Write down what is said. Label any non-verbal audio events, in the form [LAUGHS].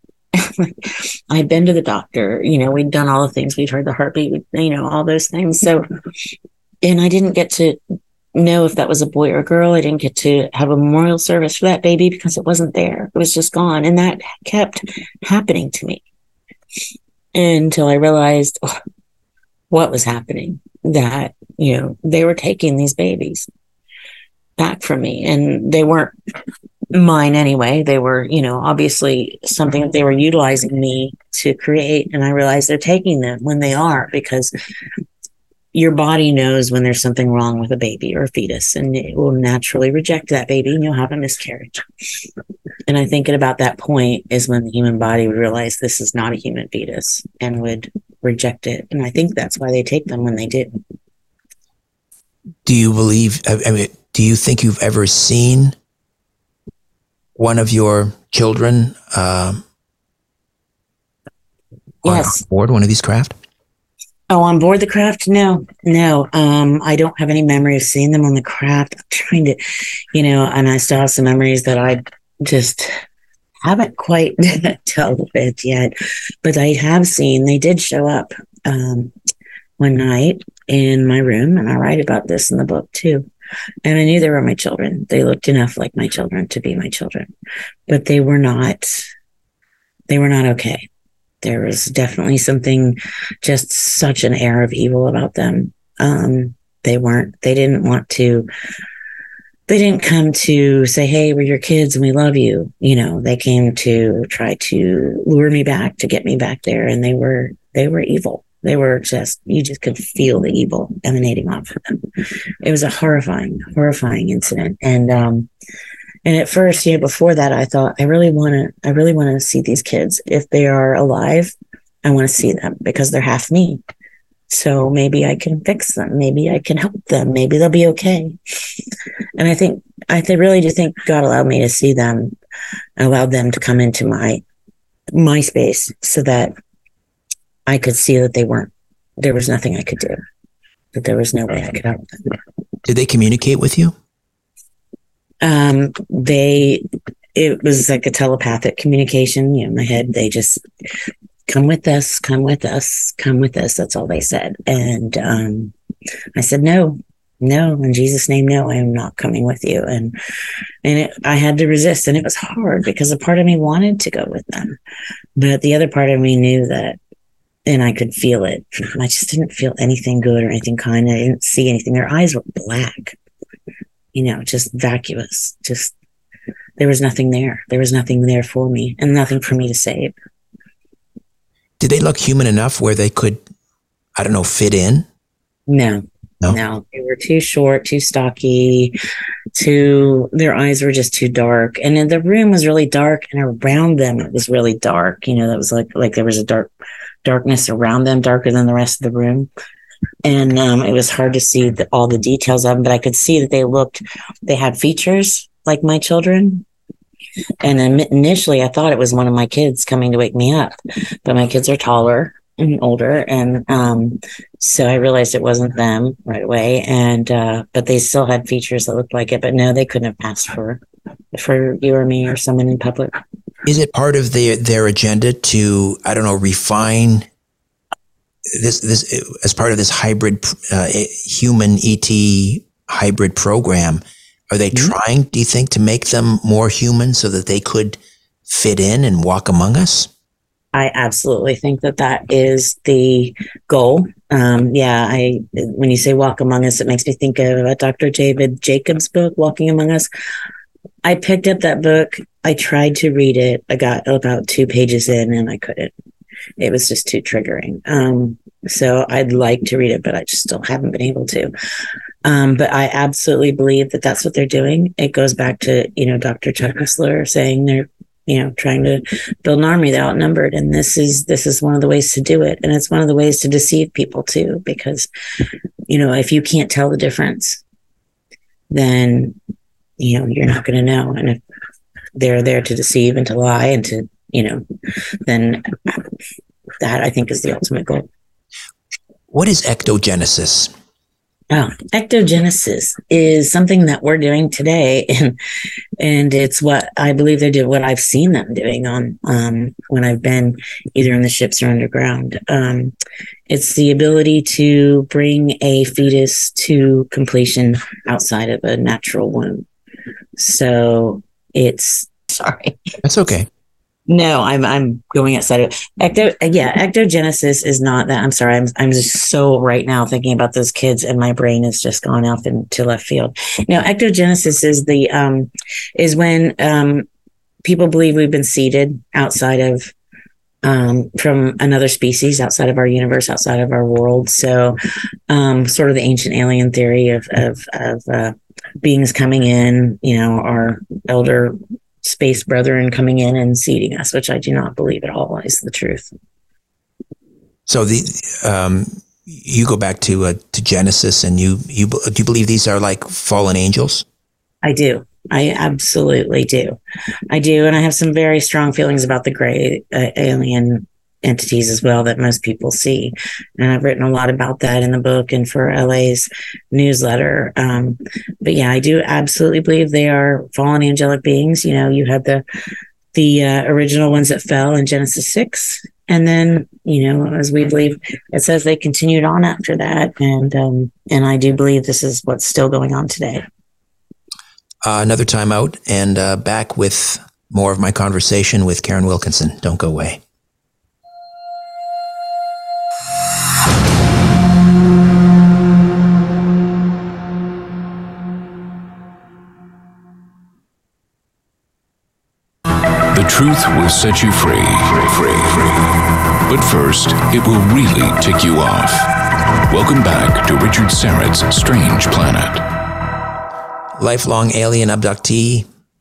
[LAUGHS] I'd been to the doctor. You know we'd done all the things. We'd heard the heartbeat you know all those things. So and i didn't get to know if that was a boy or a girl. I didn't get to have a memorial service for that baby because it wasn't there. It was just gone. And that kept happening to me until I realized what was happening that, you know, they were taking these babies back from me and they weren't mine anyway. They were, you know, obviously something that they were utilizing me to create. And I realized they're taking them when they are because your body knows when there's something wrong with a baby or a fetus and it will naturally reject that baby and you'll have a miscarriage. And I think at about that point is when the human body would realize this is not a human fetus and would reject it. And I think that's why they take them when they do. Do you believe, I mean, do you think you've ever seen one of your children um, yes. on board one of these craft? Oh, on board the craft? No, no. Um, I don't have any memory of seeing them on the craft. I'm trying to, you know, and I still have some memories that I just haven't quite [LAUGHS] dealt with yet. But I have seen they did show up um, one night in my room, and I write about this in the book too. And I knew they were my children. They looked enough like my children to be my children, but they were not. They were not okay there was definitely something, just such an air of evil about them. Um, they weren't, they didn't want to, they didn't come to say, Hey, we're your kids and we love you. You know, they came to try to lure me back to get me back there. And they were, they were evil. They were just, you just could feel the evil emanating off of them. It was a horrifying, horrifying incident. And, um, and at first, yeah, before that, I thought, I really want to, I really want to see these kids. If they are alive, I want to see them because they're half me. So maybe I can fix them. Maybe I can help them. Maybe they'll be okay. [LAUGHS] And I think, I th- really do think God allowed me to see them, allowed them to come into my, my space so that I could see that they weren't, there was nothing I could do, that there was no way I could help them. Did they communicate with you? Um, they, it was like a telepathic communication. You know, in my head, they just come with us, come with us, come with us. That's all they said. And um, I said, no, no, in Jesus' name, no, I am not coming with you. And and it, I had to resist, and it was hard because a part of me wanted to go with them, but the other part of me knew that, and I could feel it. I just didn't feel anything good or anything kind. I didn't see anything. Their eyes were black, you know, just vacuous. Just there was nothing there. There was nothing there for me, and nothing for me to save. Did they look human enough where they could, I don't know, fit in? No, no. no, they were too short, too stocky, too, their eyes were just too dark. And then the room was really dark and around them it was really dark. You know, that was like, like there was a dark darkness around them, darker than the rest of the room. And um, it was hard to see the, all the details of them, but I could see that they looked, they had features like my children. And initially I thought it was one of my kids coming to wake me up, but my kids are taller and older and um, so i realized it wasn't them right away and uh, but they still had features that looked like it but no they couldn't have passed for for you or me or someone in public is it part of their their agenda to i don't know refine this this as part of this hybrid uh, human et hybrid program are they mm-hmm. trying do you think to make them more human so that they could fit in and walk among us I absolutely think that that is the goal. Um, yeah, I when you say "Walk Among Us," it makes me think of uh, Dr. David Jacobs' book "Walking Among Us." I picked up that book. I tried to read it. I got about two pages in, and I couldn't. It was just too triggering. Um, so I'd like to read it, but I just still haven't been able to. Um, but I absolutely believe that that's what they're doing. It goes back to you know Dr. Chuck Missler saying they're you know trying to build an army they're outnumbered and this is this is one of the ways to do it and it's one of the ways to deceive people too because you know if you can't tell the difference then you know you're not going to know and if they're there to deceive and to lie and to you know then that i think is the ultimate goal what is ectogenesis Oh, ectogenesis is something that we're doing today, [LAUGHS] and and it's what I believe they do. What I've seen them doing on um, when I've been either in the ships or underground. Um, it's the ability to bring a fetus to completion outside of a natural womb. So it's sorry. That's okay. No, I'm I'm going outside of ecto. Yeah, ectogenesis is not that. I'm sorry. I'm I'm just so right now thinking about those kids, and my brain has just gone off into left field. Now, ectogenesis is the um is when um people believe we've been seeded outside of um, from another species outside of our universe, outside of our world. So, um, sort of the ancient alien theory of of, of uh, beings coming in, you know, our elder space brethren coming in and seeding us, which I do not believe at all is the truth. So the um, you go back to uh, to Genesis, and you you do you believe these are like fallen angels? I do. I absolutely do. I do, and I have some very strong feelings about the gray uh, alien entities as well that most people see. And I've written a lot about that in the book and for LA's newsletter. Um, but yeah, I do absolutely believe they are fallen angelic beings. You know, you had the the uh, original ones that fell in Genesis six, and then you know, as we believe, it says they continued on after that, and um, and I do believe this is what's still going on today. Uh, another time out and uh, back with more of my conversation with Karin Wilkinson. Don't go away. Truth will set you free. Free, free. But first, it will really tick you off. Welcome back to Richard Syrett's Strange Planet. Lifelong alien abductee,